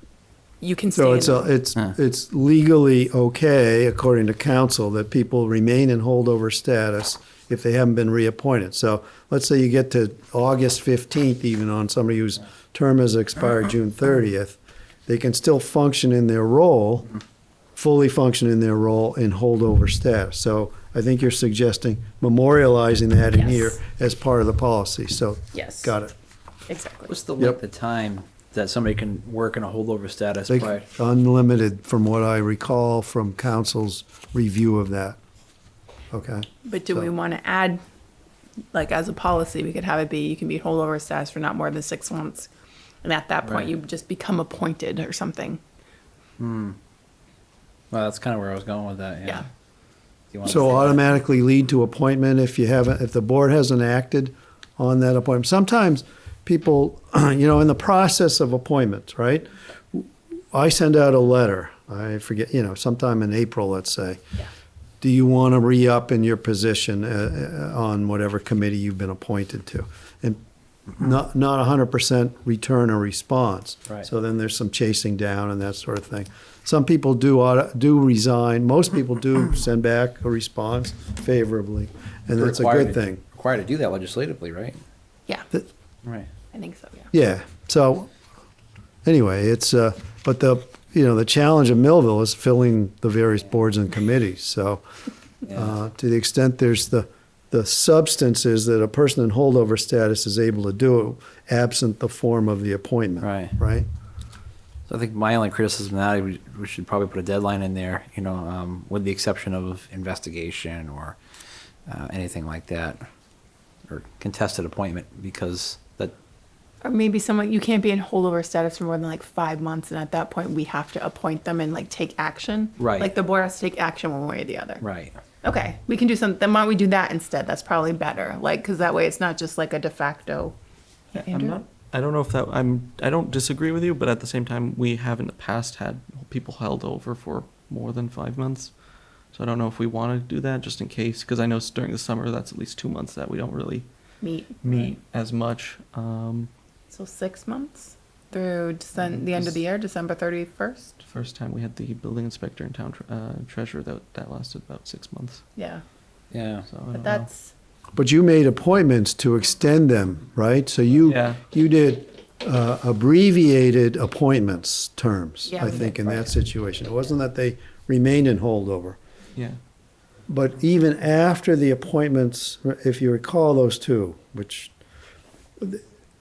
you can stay. so in- it's, a- it's, it's legally okay, according to council, that people remain in holdover status if they haven't been reappointed. So let's say you get to August fifteenth even on somebody whose term has expired June thirtieth, they can still function in their role, fully function in their role in holdover status. So I think you're suggesting memorializing that Yes. in here as part of the policy, so. Yes. Got it. Exactly. What's the Yep. length of time that somebody can work in a holdover status They- prior? Unlimited, from what I recall from council's review of that. Okay, But do we So- want to add, like as a policy, we could have it be, you can be holdover status for not more than six months. And at that point, Right. you just become appointed or something. Well, that's kind of where I was going with that. Yeah. Yeah. Do you wanna so say that? automatically lead to appointment if you haven't, if the board hasn't acted on that appointment. Sometimes people, you know, in the process of appointments, right? I send out a letter, I forget, you know, sometime in April, let's say. Do you want to re-up in your position uh, uh, on whatever committee you've been appointed to? And not, not 100% return a response. Right. So then there's some chasing down and that sort of thing. Some people do, auto- do resign, most people do send back a response favorably, and We're that's a required good to- thing. Required to do that legislatively, right? Yeah, Th- Right. I think so, yeah. Yeah. So anyway, it's uh, but the you know the challenge of Millville is filling the various boards and committees. So uh, to the extent there's the the substance is that a person in holdover status is able to do it, absent the form of the appointment. Right. Right. So I think my only criticism now, we, we should probably put a deadline in there, you know, um, with the exception of investigation or uh, anything like that, or contested appointment, because that, Or maybe someone, you can't be in holdover status for more than like five months, and at that point, we have to appoint them and like take action. Right. Like the board has to take action one way or the other. right. Okay, we can do something, then why don't we do that instead? That's probably better, like, because that way it's not just like a de facto. I'm not. I don't know if that. I'm. I don't disagree with you, but at the same time, we have in the past had people held over for more than five months. So I don't know if we want to do that just in case, because I know s- during the summer that's at least two months that we don't really Meet, meet as much. Um, so six months through Decem- the end of the year, December thirty-first? first time we had the building inspector and town tre- uh, treasurer that that lasted about six months. Yeah, Yeah. So I don't know. but that's, But you made appointments to extend them, right? So you Yeah. you did uh, abbreviated appointments terms. Yeah, I we think did. in that situation, it wasn't that they remained in holdover. yeah. But even after the appointments, if you recall those two, which